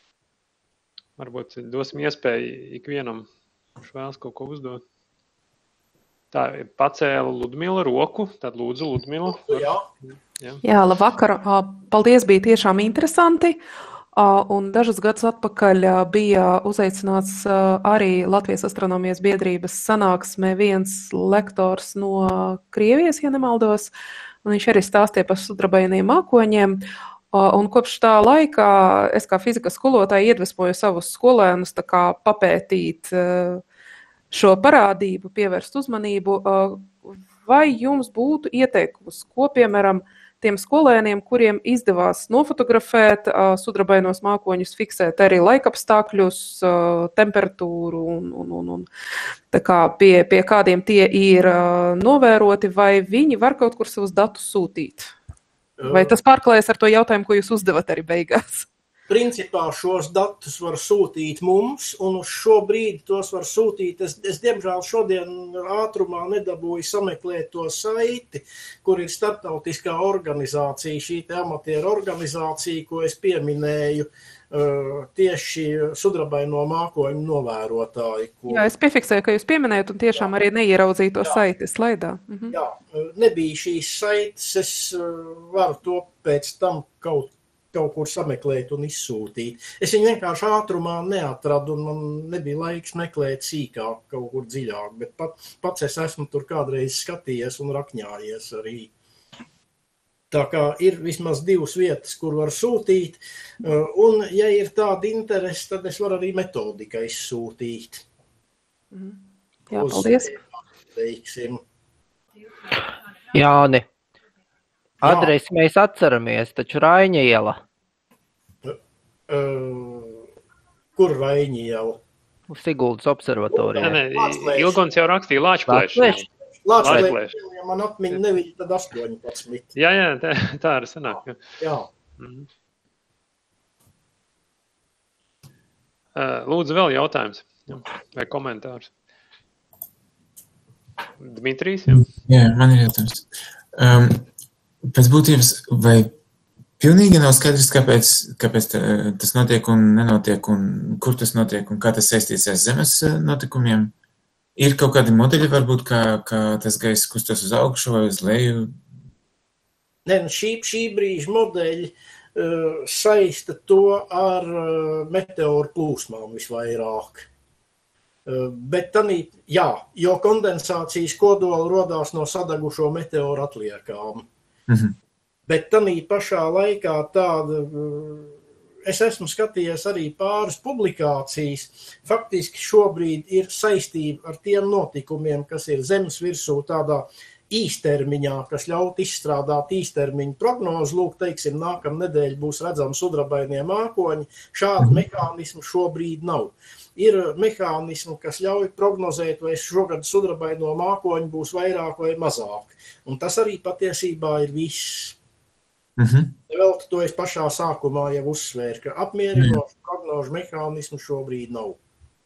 Varbūt dosim iespēju ikvienam, kurš vēlas kaut ko uzdot. Tā pacēla Ludmila roku. Tad lūdzu, Ludmila. Jā. Jā, Jā labvakar. Paldies, bija tiešām interesanti. Un dažus gadus atpakaļ bija uzaicināts arī Latvijas astronomijas biedrības sanāksmē viens lektors no Krievijas, ja nemaldos. Un viņš arī stāstīja par sudrabainiem mākoņiem. Un kopš tā laika es kā fizikas skolotāja iedvesmoju savus skolēnus papētīt šo parādību, pievērst uzmanību. Vai jums būtu ieteikums, ko piemēram tiem skolēniem, kuriem izdevās nofotografēt sudrabainos mākoņus, fiksēt arī laikapstākļus, temperatūru un, un, un, un pie, pie kādiem tie ir novēroti, vai viņi var kaut kur savus datus sūtīt? Vai tas pārklājas ar to jautājumu, ko jūs uzdevat arī beigās? Principā šos datus var sūtīt mums, un uz šo brīdi tos var sūtīt. Es, es diemžēl šodien ātrumā nedabūju sameklēt to saiti, kur ir starptautiskā organizācija, šī amatieru organizācija, ko es pieminēju. Uh, tieši sudrabaino mākoņu novērotāji. Ko... Jā, es piefiksēju, ka jūs pieminējat, un tiešām jā. arī neieraudzīju to jā. saiti slaidā. Mhm. Jā, nebija šīs saites, es varu to pēc tam kaut kaut kur sameklēt un izsūtīt. Es viņu vienkārši ātrumā neatradu, un man nebija laiks meklēt sīkāk, kaut kur dziļāk. Bet pat, pats es esmu tur kādreiz skatījies un rakņājies arī. Tā kā ir vismaz divas vietas, kur var sūtīt, uh, un, ja ir tāda interese, tad es varu arī metodika izsūtīt. Mhm. Jā, paldies. Teiksim. Jāni, Adresi mēs atceramies, taču Raiņa iela. Uh, kur Raiņa iela? Siguldas observatorijā. Nē, nē. Ilgons jau rakstīja Lāčplēšu. Lāčplēša. ja man atmiņa neviņa, tad 18. Jā, jā, tā, tā arī sanāk. jā. Jā. Mhm. Lūdzu, vēl jautājums vai komentārs? Dmitrijs. Jā, man ir jautājums. Um, pēc būtības, vai pilnīgi nav skaidrs, kāpēc, kāpēc tā, tas notiek un nenotiek, un kur tas notiek, un kā tas saistīts ar zemes eh, notikumiem? Ir kaut kādi modeļi, varbūt, kā, kā tas gaiss kustas uz augšu vai uz leju? Ne, nu šī, šī brīža modeļi uh, saista to ar uh, meteoru plūsmām visvairāk. Bet tanī, jā, jo kondensācijas kodoli rodās no sadegušo meteoru atliekām. Mhm. Bet tanī pašā laikā tāda, uh, es esmu skatījies arī pāris publikācijas, faktiski šobrīd ir saistība ar tiem notikumiem, kas ir zemes virsū tādā īstermiņā, kas ļaut izstrādāt īstermiņu prognozi. Lūk, teiksim, nākamā nedēļa būs redzama sudrabainie mākoņi. Šādu Mhm. mehānismu šobrīd nav. Ir mehānismi, kas ļauj prognozēt, vai šogad sudrabaino mākoņu būs vairāk vai mazāk. Un tas arī patiesībā ir viss. Mhm. Vēl to es pašā sākumā jau uzsvēru, ka apmierinošu prognožu mehānismu šobrīd nav.